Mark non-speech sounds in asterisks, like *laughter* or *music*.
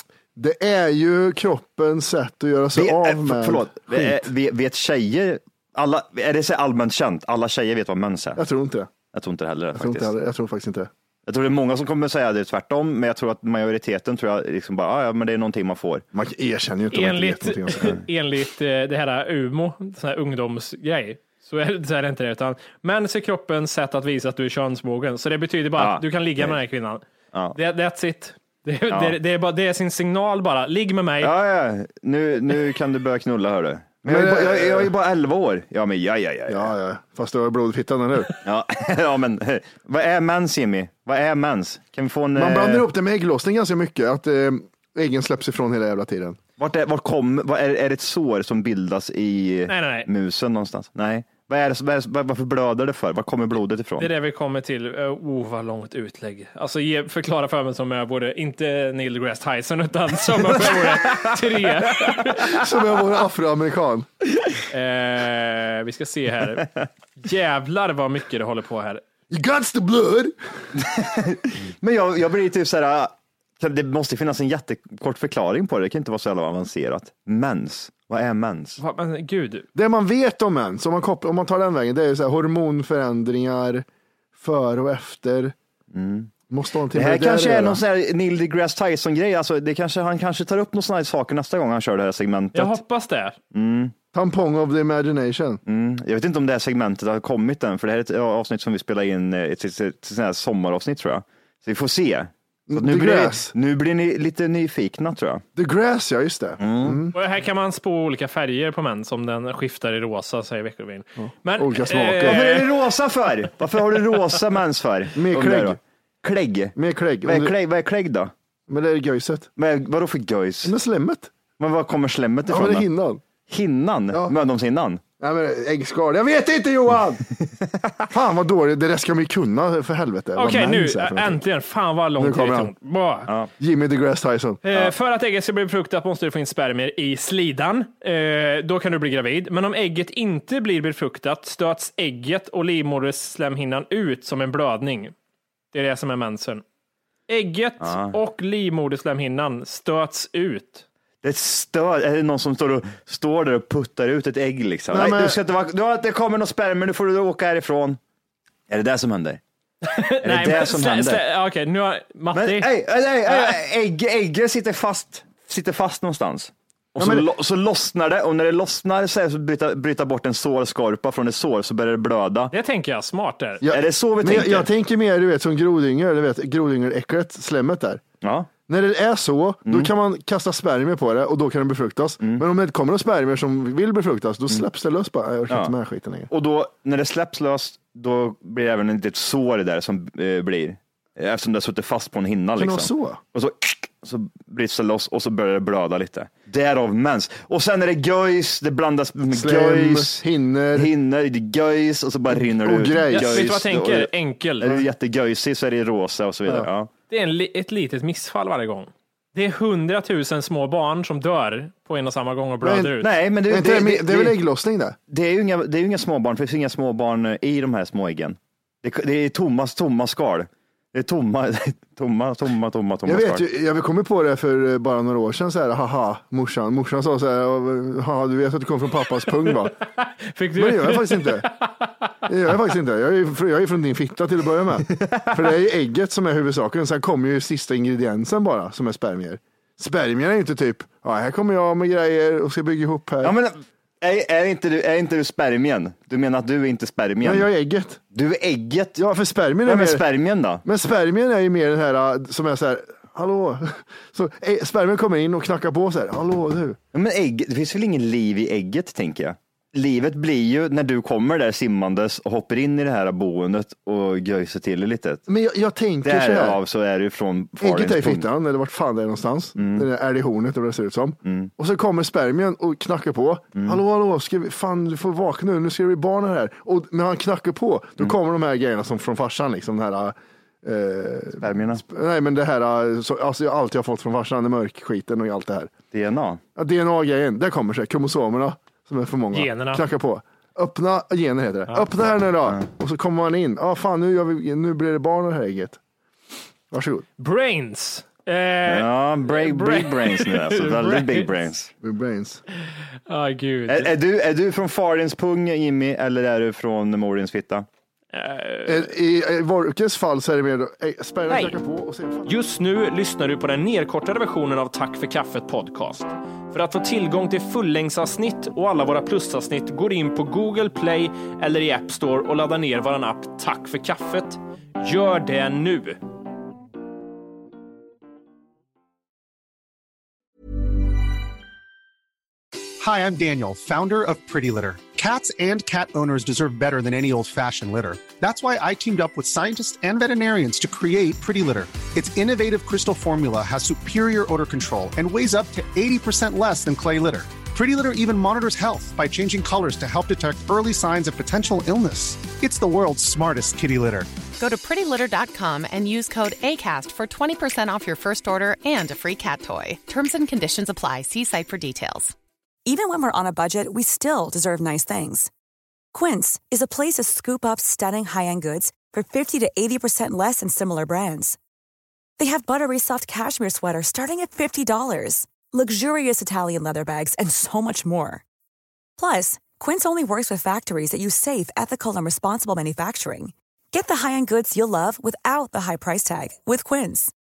Det är ju kroppens sätt att göra sig Vet- eh, av för- med förlåt, skit. Eh, vet, vet tjejer, alla, är det så allmänt känt? Alla tjejer vet vad mens är. Jag tror inte det. Jag tror inte det heller Jag tror, faktiskt. inte heller. jag tror faktiskt inte det. Jag tror det är många som kommer säga det tvärtom, men jag tror att majoriteten tror jag liksom bara, "Ah, ja men det är någonting man får. Man erkänner ju inte om man inte Enligt, vet någonting om det. *laughs* enligt eh, det här UMO, sån här ungdomsgrej, så är, det, så är det inte det. Utan mens är kroppens sätt att visa att du är könsmogen. Så det betyder bara Ja. att du kan ligga med den här kvinnan. Ja. Det, that's it. Det, det, det, är bara, det är sin signal bara. Ligg med mig. Ja, ja. Nu, nu kan du börja knulla hörru. Men jag, är Men, bara, jag, eh, jag är bara 11 år. Ja, men ja, ja, ja. *laughs* ja. Ja, ja. Fast du har blod i fittan, eller hur? Ja, *laughs* ja men eh, vad är mens Jimmy? Vad är mens? Kan vi få en... Man eh, blandar ihop det med ägglossning ganska mycket. Att eh, äggen släpps ifrån hela jävla *laughs* tiden. Vart är, vart kom, vad är, är det ett sår som bildas i Nej, nej, nej. musen någonstans? Nej. Vad är det, vad är det, varför blöder det för? Var kommer blodet ifrån? Det är det vi kommer till. Eh, Oh, vad långt utlägg. Alltså, ge, förklara för mig som jag borde, inte Neil deGrasse Tyson, utan som om jag *laughs* vore tre. Som jag vore afroamerikan. Eh, vi ska *laughs* se här. Jävlar vad mycket det håller på här. You got the blood! Men jag, jag blir typ så här, kan- det måste finnas en jättekort förklaring på det. Det kan inte vara så jävla avancerat. Mens. Vad är mens? Va, Men gud, Det man vet om mens, om man, kopplar, om man tar den vägen, det är ju så här, hormonförändringar före och efter. Måste ha Det någonting här med kanske där är att någon göra. sån här Neil deGrasse Tyson grej. Alltså, det kanske, han kanske tar upp några sådana här saker nästa gång han kör det här segmentet. Mm, jag hoppas det. Tampong of the imagination. Jag vet inte om det här segmentet har kommit än, för det här är ett avsnitt som vi spelar in, eh, ett, ett, ett, ett sånt här sommaravsnitt tror jag. Så vi får se. Så att nu, The blir ni, Grass. nu blir ni lite nyfikna tror jag. The grass, ja just det. Mm. Mm. Och här kan man spå olika färger på män som den skiftar i rosa, säger Veckorevyn. Men, Olika smaker. Varför är Eh, det rosa för? Varför har du rosa mens för? *laughs* Mer Undrar klägg. jag. Klägg? Mer klägg. Vad Om är du- klägg, vad är klägg då? Men det är göjset. Vad är- Vadå för göjs? Men slemmet. Men var kommer slemmet Ja, ifrån? men det är då? hinnan. hinnan? Ja. Mödomshinnan? Nej, men äggskal. Jag vet inte *laughs* Johan! Fan vad dåligt. Det där ska man ju kunna för helvete. Vad Okej, mens är för nu någonting. äntligen. Fan vad Nu långt kommer det han. tog. Bara. Jimmy the Grass Tyson. Eh, För att ägget ska bli befruktat måste du få in spermier i slidan. Eh, då kan du bli gravid. Men om ägget inte blir befruktat stöts ägget och livmoderslemhinnan ut som en blödning. Det är det som är mensen. Ägget och livmoderslemhinnan stöts ut. Det stör, är det någon som står, och, står där och puttar ut ett ägg liksom? Nej, Nej, men- du ska inte vara, du har, det kommer någon spermier, nu får du åka härifrån. Är det det som händer? är det det som slä- händer? slä- Okej, nu har Men, Matti. ej, ej, ej, ej, ägg, ägg sitter fast, sitter fast någonstans. Och så, men- lo, så lossnar det och när det lossnar så, är det så bryta, bryta bort en sårskorpa från ett sår så börjar det blöda. det tänker jag, smart där. Ja. Är det så vi Men jag, tänker? jag tänker mer du vet, som grodyngel, du vet, grodyngel slemmet där. Ja. När det är så, Mm. då kan man kasta spermier på det och då kan det befruktas. Men om det kommer några spermier som vill befruktas, då släpps det lös bara. Jag orkar Mm. Ja. inte med den här skiten längre. Och då, när det släpps löst, då blir det även ett litet sår där som eh, blir. Eftersom det har suttit fast på en hinna. Kan det Liksom. vara så? Och så, så bryts det loss och så börjar det blöda lite. Därav mens. Och sen är det göjs, det blandas med Slem, göjs, hinner. hinner, det är göjs och så bara rinner det Och ut. grejs. Jag, Göjs, vet du vad jag tänker? och- Enkel. Är du jättegöjsig så är det rosa och så vidare. Ja. Det är en, li- ett litet missfall varje gång. Det är hundratusen små barn som dör på en och samma gång och blöder ut. Nej, men Det, det, inte det, det, är väl ägglossning det? Det är ju inga, det är ju inga småbarn, för det finns inga småbarn eh, i de här småäggen. Det, det är tomma, tomma skal. Det är tomma, *laughs* tomma, tomma, tomma, tomma Jag vet skal. ju, jag kom ju på det för eh, bara några år sedan, så här, haha, morsan. Morsan sa så här, haha, du vet att du kom från pappas pung *laughs* va? Fick Men det du? gör jag faktiskt inte. Det gör jag faktiskt inte. Jag är, ju fr- jag är från din fitta till att börja med. För det är ju ägget som är huvudsaken. Sen kommer ju sista ingrediensen bara, som är spermier. Spermier är ju inte typ, ja, här kommer jag med grejer och ska bygga ihop här. Ja, men, är, är, inte du, är inte du spermien? Du menar att du är inte spermien? Nej, jag är ägget. Du är ägget. Ja, för spermier är Vem är mer... spermien då? Men spermien är ju mer den här äh, som är så här, hallå. Så, äh, spermien kommer in och knackar på så här, hallå du. Men ägg, det finns väl ingen liv i ägget, tänker jag. Livet blir ju när du kommer där simmandes och hoppar in i det här boendet och göjser till det lite. Men jag, jag tänker så här. Därav så är det ju från farens Ägget är i pung. fittan, eller vart fan det är någonstans. Det är i hornet, eller vad det ser ut som. Och så kommer spermien och knackar på. Hallå, hallå, ska vi, fan du får vakna nu, nu ska det bli barn här. Och när han knackar på, då kommer de här grejerna som från farsan. Liksom, den här, eh, Spermierna. nej, men det här, eh, så, alltså, allt jag har fått från farsan, den mörkskiten och allt det här. DNA. Ja, DNA-grejen, där kommer sig. Kromosomerna som är för många. Generna. Knacka på. Öppna, äh, gener heter det. Öppna här nu då. Och så kommer man in. Ja, fan nu, gör vi, nu blir det barn i det här ägget. Varsågod. Brains. Eh, ja. Ja, big, big brains nu alltså. *laughs* Väldigt big brains. With brains. ah, gud. Är, är, du, är du från farens pung Jimmy eller är du från morins fitta? Eh, I i Vorkes fall så är det mer då, eh, spärren knackar på och sen fan. Just nu lyssnar du på den nedkortade versionen av Tack för kaffet podcast. För att få tillgång till fullängdsavsnitt och alla våra plusavsnitt går in på Google Play eller i App Store och laddar ner vår app Tack för kaffet. Gör det nu! Hi, I'm Daniel, founder of Pretty Litter. Cats and cat owners deserve better than any old fashioned litter. That's why I teamed up with scientists and veterinarians to create Pretty Litter. Its innovative crystal formula has superior odor control and weighs up to 80% less than clay litter. Pretty Litter even monitors health by changing colors to help detect early signs of potential illness. It's the world's smartest kitty litter. Go to prettylitter.com and use code ACAST for 20% off your first order and a free cat toy. Terms and conditions apply. See site for details. Even when we're on a budget, we still deserve nice things. Quince is a place to scoop up stunning high-end goods for 50 to 80% less than similar brands. They have buttery soft cashmere sweaters starting at $50, luxurious Italian leather bags, and so much more. Plus, Quince only works with factories that use safe, ethical, and responsible manufacturing. Get the high-end goods you'll love without the high price tag with Quince.